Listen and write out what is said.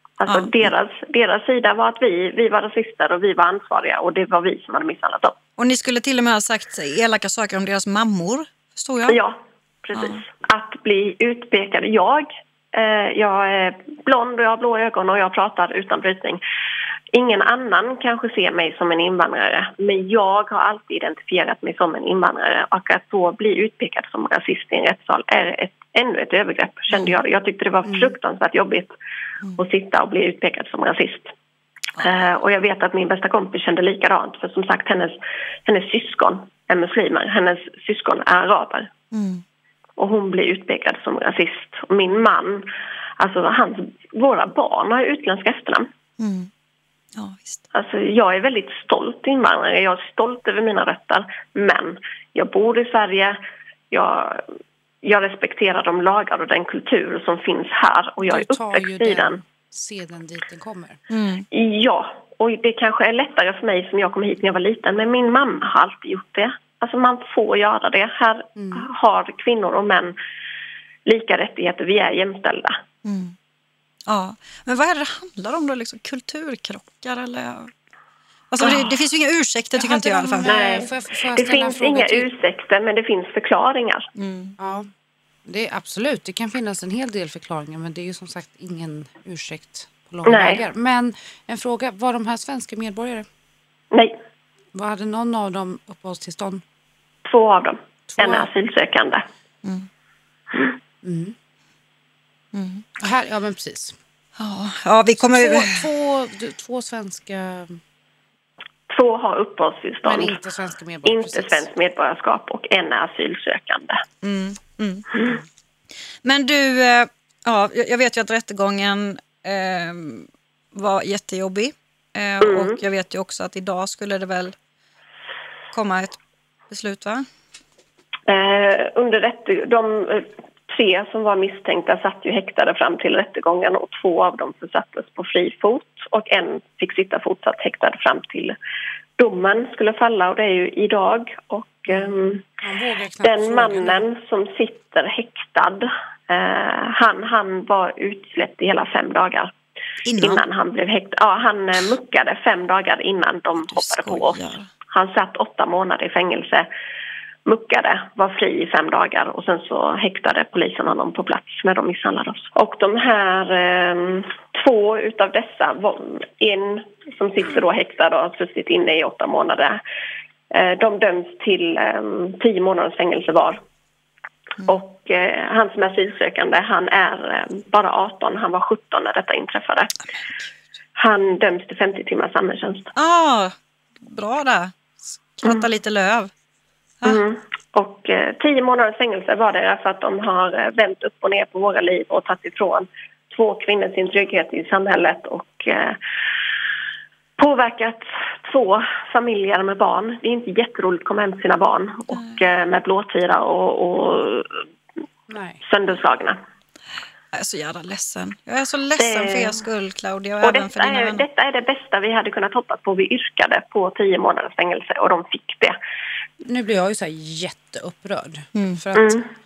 Alltså Ja. deras, deras sida var att vi, vi var rasister och vi var ansvariga och det var vi som hade misshandlat dem. Och ni skulle till och med ha sagt elaka saker om deras mammor, förstår jag. Ja, precis. Att bli utpekad. Jag, eh, jag är blond och jag har blå ögon och jag pratar utan brytning. Ingen annan kanske ser mig som en invandrare men jag har alltid identifierat mig som en invandrare och att då bli utpekad som rasist i en rättssal är ett, ännu ett övergrepp kände jag. Jag tyckte det var fruktansvärt jobbigt att sitta och bli utpekad som rasist. Eh, och jag vet att min bästa kompis kände likadant för som sagt hennes, hennes syskon är muslimer, hennes syskon är araber. Mm. Och hon blir utpekad som rasist. Och min man, alltså hans, våra barn har utländska efternamn. Mm. Ja, visst. Alltså jag är väldigt stolt invandrare, jag är stolt över mina rötter. Men jag bor i Sverige, jag, jag respekterar de lagar och den kultur som finns här och jag är Du uppväxt i den. Den seden dit den kommer. Mm. Ja, och det kanske är lättare för mig som jag kom hit när jag var liten, men min mamma har alltid gjort det. Alltså man får göra det. Här har kvinnor och män lika rättigheter, vi är jämställda. Mm. Ja, men vad är det det handlar om då? Liksom kulturkrockar eller? Alltså, det, det finns ju inga ursäkter tycker inte jag i alla fall. Nej. Får jag, får jag Det finns inga till? ursäkter, men det finns förklaringar. Ja, det är absolut. Det kan finnas en hel del förklaringar men det är ju som sagt ingen ursäkt på långa Nej. vägar. Men en fråga, var de här svenska medborgare? Nej, Var hade någon av dem uppehållstillstånd? två av dem. Två En är av- asylsökande. Och Här, ja men precis. Ja, ja vi kommer Två, två, två svenska Två har uppehållstillstånd, men inte svenska medborgare. inte precis. svenskt medborgarskap och en är asylsökande. Men du, eh, ja, jag vet ju att rättegången eh, var jättejobbig. Eh, Och jag vet ju också att idag skulle det väl komma ett beslut va? Eh, under de eh, tre som var misstänkta satt ju häktade fram till rättegången och två av dem försattes på fri fot och en fick sitta fortsatt häktad fram till domen skulle falla och det är ju idag. Och, ehm, den mannen som sitter häktad, eh, han, han var utsläppt i hela fem dagar Innan? innan han blev häktad. Ja, han eh, muckade fem dagar innan de hoppade på oss. skojar. Han satt åtta månader i fängelse muckade, var fri i fem dagar och sen så häktade polisen honom på plats när de misshandlade oss. Och de här eh, två utav dessa, en som sitter då häktad och har suttit inne i åtta månader, de döms till eh, tio månaders fängelse var. Och eh, han som är asylsökande, han är eh, bara 18, han var 17 när detta inträffade. Han döms till 50 timmars samhällstjänst. Ah, bra där. Kratta lite löv. Ah. Mm. Och eh, tio månaders fängelse var det för att de har eh, vänt upp och ner på våra liv och tagit ifrån två kvinnor sin trygghet i samhället och eh, påverkat två familjer med barn. Det är inte jätteroligt att komma hem till sina barn och eh, med blåtira och, och Nej. sönderslagna. Jag är så jävla ledsen. Jag är så ledsen Det- för er skull Claudia och, Och även för detta dina är, vänner. detta är det bästa vi hade kunnat hoppas på. Vi yrkade på tio månaders fängelse och de fick det. Nu blir jag ju så här jätteupprörd. Mm. För att